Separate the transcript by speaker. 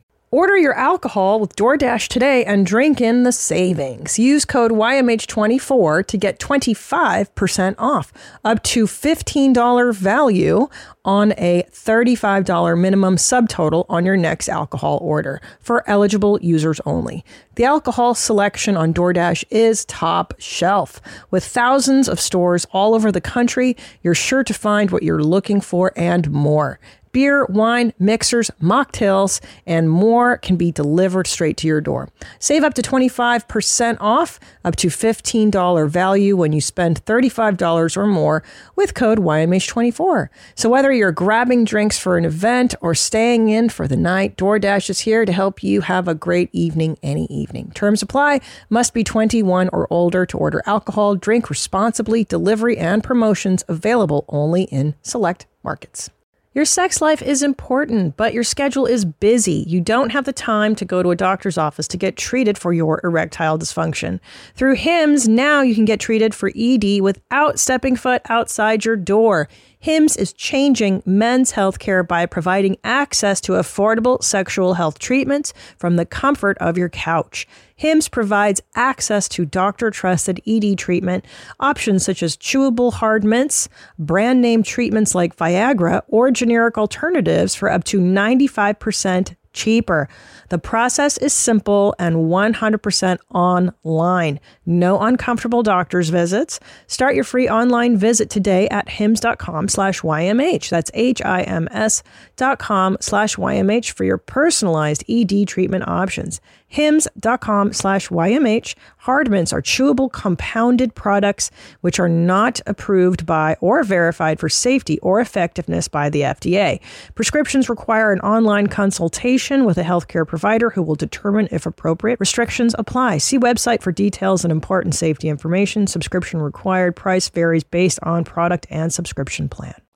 Speaker 1: Order your alcohol with DoorDash today and drink in the savings. Use code YMH24 to get 25% off, up to $15 value on a $35 minimum subtotal on your next alcohol order for eligible users only. The alcohol selection on DoorDash is top shelf. With thousands of stores all over the country, you're sure to find what you're looking for and more. Beer, wine, mixers, mocktails, and more can be delivered straight to your door. Save up to 25% off, up to $15 value when you spend $35 or more with code YMH24. So whether you're grabbing drinks for an event or staying in for the night, DoorDash is here to help you have a great evening any evening. Terms apply. Must be 21 or older to order alcohol, drink responsibly, delivery and promotions available only in select markets. Your sex life is important, but your schedule is busy. You don't have the time to go to a doctor's office to get treated for your erectile dysfunction. Through HIMS, now you can get treated for ED without stepping foot outside your door. HIMS is changing men's health care by providing access to affordable sexual health treatments from the comfort of your couch. HIMS provides access to E doctor trusted ED treatment options such as chewable hard mints, brand name treatments like Viagra, or generic alternatives for up to 95% cheaper. The process is simple and 100% online. No uncomfortable doctor's visits. Start your free online visit today at hims.com slash YMH. That's H-I-M-S dot com slash YMH for your personalized ED treatment options. HIMS.com slash YMH. Hardmints are chewable compounded products which are not approved by or verified for safety or effectiveness by the FDA. Prescriptions require an online consultation with a healthcare provider who will determine if appropriate. Restrictions apply. See website for details and important safety information. Subscription required. Price varies based on product and subscription plan.